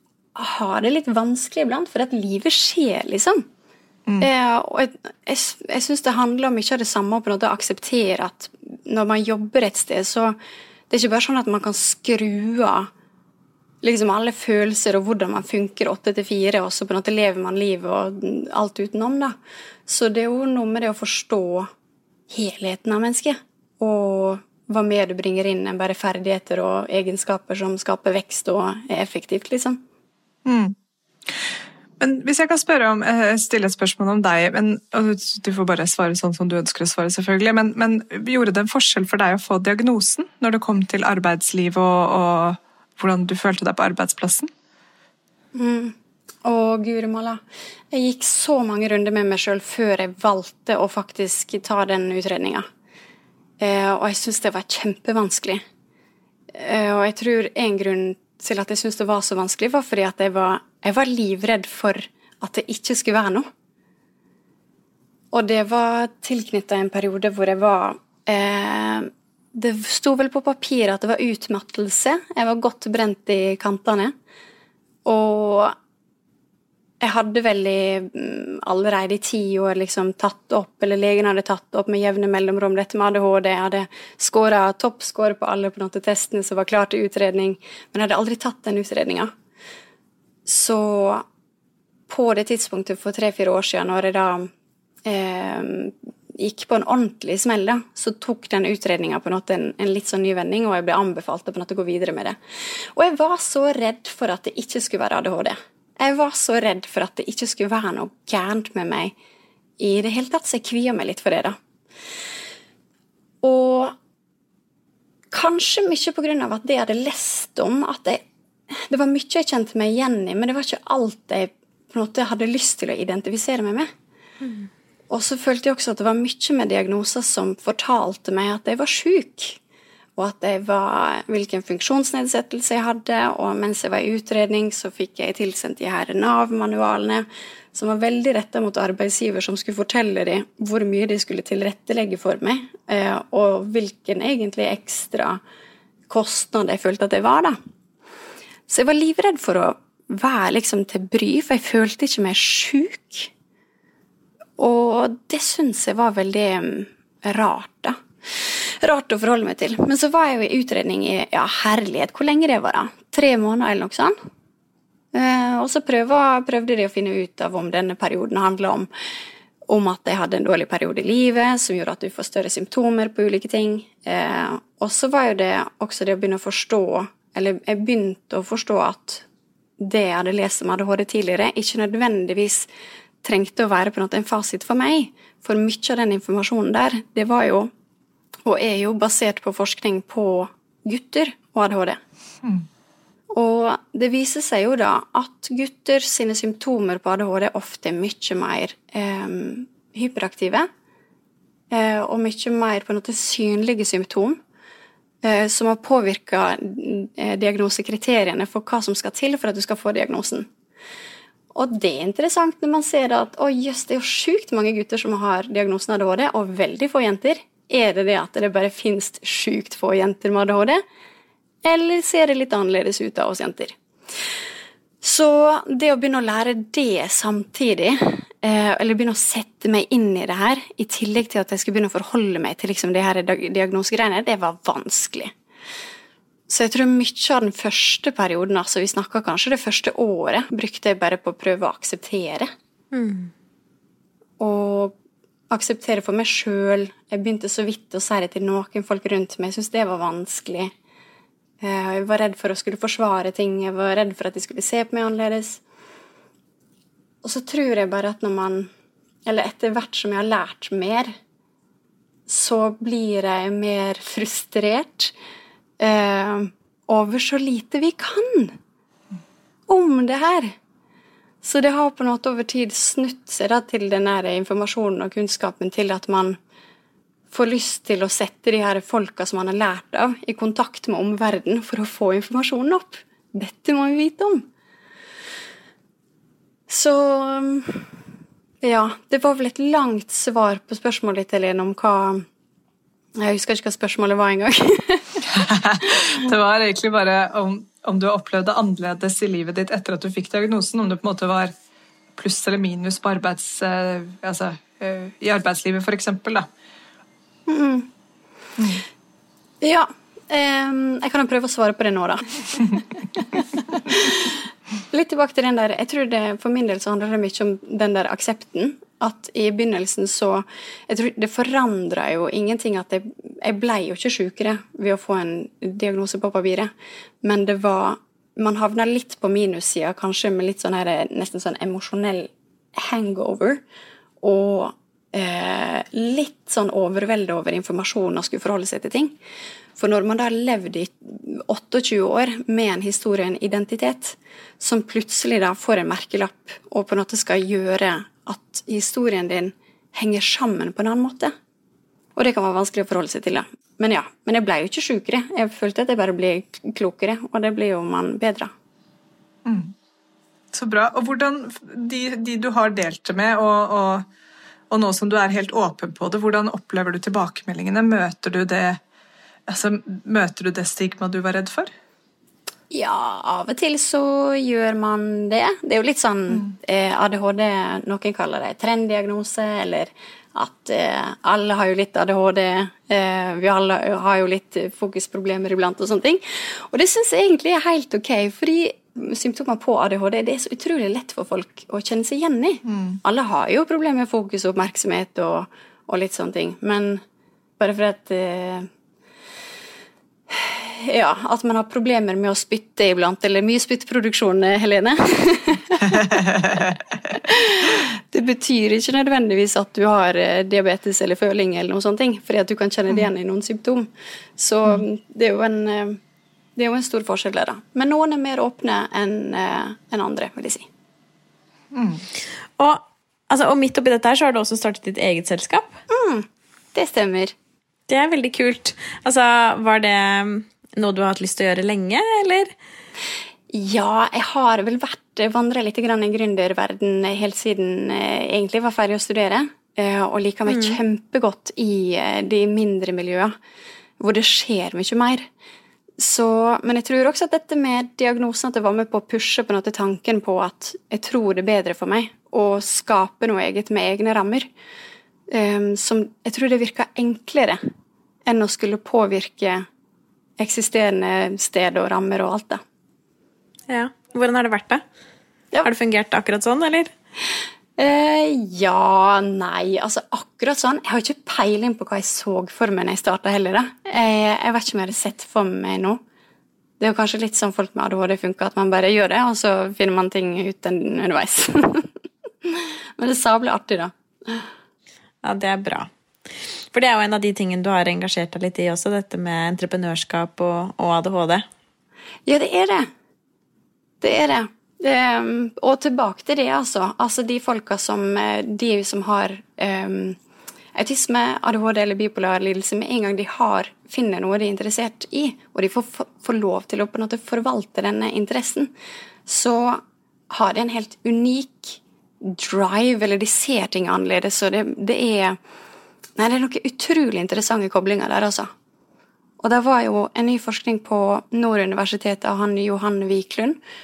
har det litt vanskelig iblant, for at livet skjer, liksom. Mm. Eh, og jeg, jeg, jeg syns det handler om mye av det samme, på en måte å akseptere at når man jobber et sted, så det er ikke bare sånn at man kan skru av liksom alle følelser og hvordan man funker åtte til fire, og så på en måte lever man livet og alt utenom, da. Så det er jo noe med det å forstå helheten av mennesket, og hva mer du bringer inn enn bare ferdigheter og egenskaper som skaper vekst og er effektivt, liksom. Mm. Men hvis jeg kan spørre om, eh, stille et spørsmål om deg, men, og du får bare svare sånn som du ønsker å svare, selvfølgelig, men, men gjorde det en forskjell for deg å få diagnosen når det kom til arbeidsliv og, og hvordan du følte deg på arbeidsplassen? Mm. Å, guri malla. Jeg gikk så mange runder med meg sjøl før jeg valgte å faktisk ta den utredninga. Eh, og jeg syns det var kjempevanskelig. Eh, og jeg tror en grunn til at jeg syntes det var så vanskelig, var fordi at jeg var, jeg var livredd for at det ikke skulle være noe. Og det var tilknytta en periode hvor jeg var eh, det sto vel på papiret at det var utmattelse. Jeg var godt brent i kantene. Og jeg hadde vel mm, allerede i ti år liksom tatt opp, eller legen hadde tatt opp med jevne mellomrom dette med ADHD. Jeg hadde skåra toppscore på alle på testene som var klar til utredning, men jeg hadde aldri tatt den utredninga. Så på det tidspunktet for tre-fire år siden, når jeg da eh, gikk på en ordentlig smell, da, så tok den utredninga en, en, en, litt sånn ny vending, og jeg ble anbefalt å på en måte gå videre med det. Og jeg var så redd for at det ikke skulle være ADHD. Jeg var så redd for at det ikke skulle være noe gærent med meg i det hele tatt, så jeg kvia meg litt for det, da. Og kanskje mye på grunn av at det jeg hadde lest om, at jeg Det var mye jeg kjente meg igjen i, men det var ikke alt jeg på en måte hadde lyst til å identifisere meg med. Mm. Og så følte jeg også at det var mye med diagnoser som fortalte meg at jeg var sjuk. og at jeg var, hvilken funksjonsnedsettelse jeg hadde. Og mens jeg var i utredning, så fikk jeg tilsendt de her Nav-manualene, som var veldig retta mot arbeidsgiver, som skulle fortelle dem hvor mye de skulle tilrettelegge for meg, eh, og hvilken egentlig ekstra kostnad jeg følte at jeg var, da. Så jeg var livredd for å være liksom til bry, for jeg følte ikke meg sjuk. Og det syns jeg var veldig mm, rart, da rart å forholde meg til. Men så var jeg jo i utredning i ja, herlighet, hvor lenge det var, da? Tre måneder eller noe sånt. Eh, og så prøvde, de å finne ut av om denne perioden handla om, om at jeg hadde en dårlig periode i livet som gjorde at du får større symptomer på ulike ting. Eh, og så var jo det også det å begynne å forstå, eller jeg begynte å forstå at det jeg hadde lest om ADHD tidligere, ikke nødvendigvis trengte å være på en måte en fasit for meg. For mye av den informasjonen der, det var jo og er jo basert på forskning på gutter og ADHD. Mm. Og det viser seg jo da at gutter sine symptomer på ADHD ofte er mye mer eh, hyperaktive. Eh, og mye mer på en måte synlige symptom. Eh, som har påvirka eh, diagnosekriteriene for hva som skal til for at du skal få diagnosen. Og det er interessant når man ser at å jøss, det er jo sjukt mange gutter som har diagnosen ADHD, og veldig få jenter. Er det det at det bare finnes sjukt få jenter med ADHD, eller ser det litt annerledes ut av oss jenter? Så det å begynne å lære det samtidig, eh, eller begynne å sette meg inn i det her, i tillegg til at jeg skulle begynne å forholde meg til liksom de her diagnosegreiene, det var vanskelig. Så jeg tror mye av den første perioden, altså vi snakka kanskje det første året, brukte jeg bare på å prøve å akseptere. Mm. Og akseptere for meg sjøl. Jeg begynte så vidt å si det til noen folk rundt meg. Jeg syntes det var vanskelig. Eh, jeg var redd for å skulle forsvare ting. Jeg var redd for at de skulle se på meg annerledes. Og så tror jeg bare at når man Eller etter hvert som jeg har lært mer, så blir jeg mer frustrert eh, over så lite vi kan om det her. Så det har på en måte over tid snutt seg da, til den informasjonen og kunnskapen til at man får lyst til å sette de her folka som man har lært av, i kontakt med omverdenen for å få informasjonen opp. Dette må vi vite om. Så ja, det var vel et langt svar på spørsmålet ditt, Helene, om hva Jeg husker ikke hva spørsmålet var engang. det var egentlig bare om om du har opplevd det annerledes i livet ditt etter at du fikk diagnosen. Om det på en måte var pluss eller minus på arbeids, eh, altså, eh, i arbeidslivet, f.eks. Mm. Mm. Ja. Um, jeg kan jo prøve å svare på det nå, da. Litt tilbake til den der Jeg tror det for min del så handler det mye om den der aksepten at i begynnelsen så jeg tror Det forandra jo ingenting at jeg, jeg ble jo ikke sjukere ved å få en diagnose på papiret, men det var Man havna litt på minussida, kanskje med litt sånn her, nesten sånn emosjonell hangover. Og eh, litt sånn overvelde over informasjon og skulle forholde seg til ting. For når man da har levd i 28 år med en historie en identitet, som plutselig da får en merkelapp og på en måte skal gjøre at historien din henger sammen på en annen måte. Og det kan være vanskelig å forholde seg til. det. Men ja, men jeg ble jo ikke sjukere. Jeg følte at jeg bare ble klokere, og det blir jo man bedre. Mm. Så bra. Og hvordan de, de du har delt det med, og, og, og, nå som du er helt åpen på det, hvordan opplever du tilbakemeldingene? Møter du det, altså, møter du det stigma du var redd for? Ja, av og til så gjør man det. Det er jo litt sånn mm. eh, ADHD Noen kaller det trenddiagnose, eller at eh, alle har jo litt ADHD. Eh, vi alle har jo litt fokusproblemer iblant og sånne ting. Og det syns jeg egentlig er helt ok, fordi symptomer på ADHD det er så utrolig lett for folk å kjenne seg igjen i. Mm. Alle har jo problemer med fokus og oppmerksomhet og, og litt sånne ting. Men bare for at eh, ja, at man har problemer med å spytte iblant, eller mye spyttproduksjon, eh, Helene. det betyr ikke nødvendigvis at du har eh, diabetes eller føling eller noen sånne ting. fordi at du kan kjenne det igjen i noen symptom. Så det er jo en, eh, det er jo en stor forskjell der, da. Men noen er mer åpne enn en andre, vil jeg si. Mm. Og, altså, og, midt oppi dette her så har du også startet ditt eget selskap? Mm, det stemmer. Det er veldig kult. Altså, var det noe du har hatt lyst til å gjøre lenge, eller? Ja, jeg har vel vært vandra litt grann i gründerverden helt siden jeg egentlig var ferdig å studere. eh, Og liker meg kjempegodt i eh, de mindre miljøene, hvor det skjer mye mer. Så, men jeg tror også at dette med diagnosen at det var med på å pushe på noe til tanken på at jeg tror det er bedre for meg å skape noe eget med egne rammer. Eh, som jeg tror det virker enklere enn å skulle påvirke eksisterende sted og rammer og alt, da. Ja. Hvordan har det vært, da? Ja. Har det fungert akkurat sånn, eller? Eh, ja, nei, altså akkurat sånn. Jeg har ikke peiling på hva jeg så for meg når jeg starta heller. da. Jeg, jeg vet ikke om jeg hadde sett for meg nå. Det er jo kanskje litt sånn folk med ADHD funker, at man bare gjør det, og så finner man ting ut underveis. Men det er sabelig artig, da. Ja, det er bra. For det er jo en av de tingene du har engasjert deg litt i også, dette med entreprenørskap og, og ADHD. Ja, det er det. Det er det. det um, og tilbake til det, altså. Altså de folka som eh, De som har um, autisme, ADHD eller bipolar lidelse, med en gang de har, finner noe de er interessert i, og de får- får lov til å på en måte forvalte denne interessen, så har de en helt unik drive, eller de ser ting annerledes, Så det, det er Nei, det er noen utrolig interessante koblinger der, altså. Og det var jo en ny forskning på Nord universitet av han Johan Wiklund,